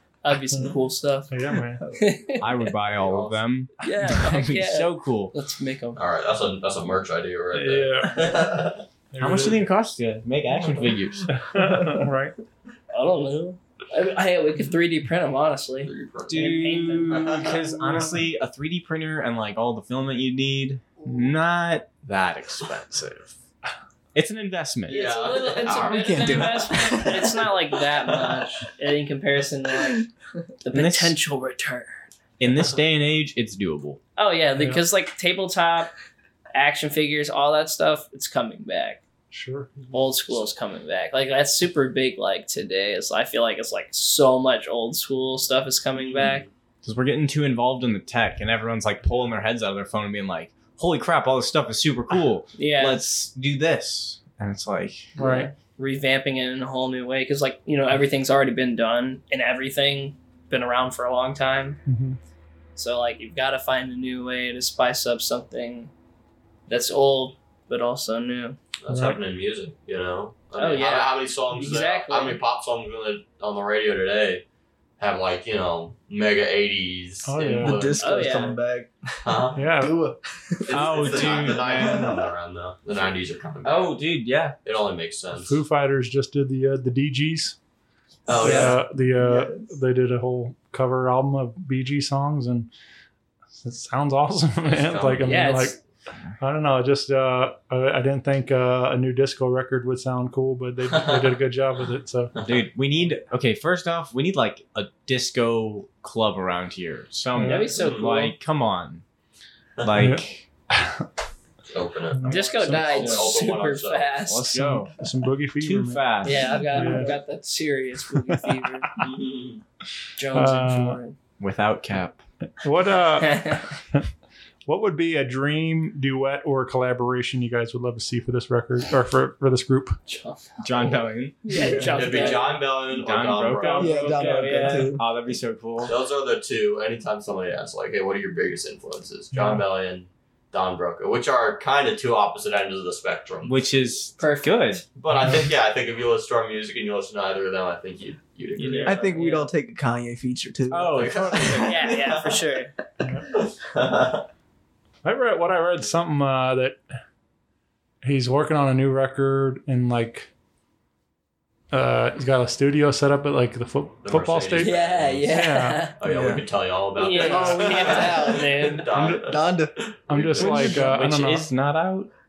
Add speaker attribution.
Speaker 1: That'd be some cool stuff.
Speaker 2: Yeah, man.
Speaker 3: I would buy all of them.
Speaker 1: yeah,
Speaker 3: That'd
Speaker 1: heck
Speaker 3: be
Speaker 1: yeah.
Speaker 3: so cool.
Speaker 1: Let's make them.
Speaker 4: All right, that's a that's a merch idea right there.
Speaker 2: Yeah.
Speaker 3: How much do you think it costs to make action figures?
Speaker 2: right.
Speaker 1: I don't know. I, I, we could 3D print them, honestly. paint them.
Speaker 3: Dude, because honestly, a 3D printer and like all the filament you need, not that expensive. It's an investment.
Speaker 1: It's a
Speaker 4: Yeah.
Speaker 1: little. It's a
Speaker 5: We can't do
Speaker 1: an
Speaker 5: that.
Speaker 1: It's not like that much in comparison to like the
Speaker 3: And this-
Speaker 1: potential return.
Speaker 3: In this day and age, it's doable.
Speaker 1: Oh yeah, because like tabletop action figures, all that stuff, it's coming back.
Speaker 2: Sure.
Speaker 1: Old school is coming back. Like that's super big. Like today is, I feel like it's like so much old school stuff is coming back. Mm-hmm.
Speaker 3: Because we're getting too involved in the tech, and everyone's like pulling their heads out of their phone and being like, "Holy crap! All this stuff is super cool.
Speaker 1: Yeah,
Speaker 3: Let's do this." And it's like,
Speaker 2: Right.
Speaker 1: revamping it in a whole new way because like you know everything's already been done and everything been around for a long time.
Speaker 2: Mhm.
Speaker 1: So like you've got to find a new way to spice up something that's old but also new.
Speaker 4: That's
Speaker 2: Right.
Speaker 4: happening in music, you know. I
Speaker 1: Oh,
Speaker 4: mean,
Speaker 1: yeah.
Speaker 4: How, how many songs?
Speaker 1: Exactly.
Speaker 4: how many pop songs on the, on the radio today have like you know mega eighties?
Speaker 2: Oh, yeah.
Speaker 5: The disco
Speaker 1: Oh,
Speaker 5: is
Speaker 1: yeah.
Speaker 5: coming back.
Speaker 4: Huh?
Speaker 2: Yeah.
Speaker 5: Do.
Speaker 4: It's,
Speaker 3: Oh,
Speaker 4: it's
Speaker 3: dude,
Speaker 4: the nineties are coming around though. The nineties are coming back.
Speaker 3: "Oh, dude, yeah."
Speaker 4: it only makes sense.
Speaker 2: Foo Fighters just did the uh, the Dee
Speaker 4: Gees.
Speaker 2: Oh
Speaker 4: yeah.
Speaker 2: uh, the uh, they did a whole cover album of Bee Gees songs, and it sounds awesome, man. Like I mean,
Speaker 1: Yeah,
Speaker 2: like
Speaker 1: it's,
Speaker 2: I don't know, I just uh, I, I didn't think uh, a new disco record would sound cool, but they they did a good job with it. So
Speaker 3: Dude, we need okay. First off, we need like a disco club around here. Some
Speaker 1: That'd be so cool.
Speaker 3: like, come on, like
Speaker 4: Open it.
Speaker 1: disco
Speaker 2: So-
Speaker 1: died
Speaker 4: Open
Speaker 1: super fast.
Speaker 3: let's
Speaker 2: some,
Speaker 3: go
Speaker 2: some boogie fever.
Speaker 3: too
Speaker 2: man.
Speaker 3: fast.
Speaker 1: Yeah, I've got
Speaker 2: Yeah.
Speaker 1: I've got that serious boogie fever. Jones
Speaker 2: Uh,
Speaker 1: and
Speaker 3: without cap.
Speaker 2: What uh,
Speaker 1: Ford.
Speaker 2: What would be a dream duet or collaboration you guys would love to see for this record or for for this group?
Speaker 3: Jon Bellion.
Speaker 1: yeah, Jon
Speaker 4: It'd be
Speaker 1: Bellion.
Speaker 4: Jon Bellion or
Speaker 3: Don
Speaker 4: Don,
Speaker 3: Broco?
Speaker 4: Broco.
Speaker 5: Yeah, Don
Speaker 1: Okay,
Speaker 5: Broco,
Speaker 1: yeah.
Speaker 5: too.
Speaker 3: Oh, that'd be so cool.
Speaker 4: Those are the two. Anytime somebody asks, like, "Hey, what are your biggest influences?" Jon
Speaker 2: Yeah.
Speaker 4: Bellion, Don Broco, which are kind of two opposite ends of the spectrum.
Speaker 3: Which is
Speaker 1: Perfect.
Speaker 3: good.
Speaker 4: But I think, yeah, I think if you listen to our music and you listen to either of them, I think you'd you'd agree.
Speaker 1: Yeah.
Speaker 5: I think we'd
Speaker 1: Yeah.
Speaker 5: all take a Kanye feature too.
Speaker 3: Oh,
Speaker 1: yeah, yeah, for sure.
Speaker 2: I read what I read something uh, that he's working on a new record and like uh, he's got a studio set up at like the fo-
Speaker 4: The
Speaker 2: football
Speaker 4: Mercedes.
Speaker 2: stadium.
Speaker 1: Yeah, yeah.
Speaker 2: Yeah.
Speaker 4: oh yeah,
Speaker 5: Yeah.
Speaker 4: we could tell you all about
Speaker 1: Yeah,
Speaker 4: that.
Speaker 1: oh, we have to tell, man.
Speaker 4: Don-
Speaker 5: Donda.
Speaker 2: I'm just like uh, I don't know.
Speaker 3: is not out.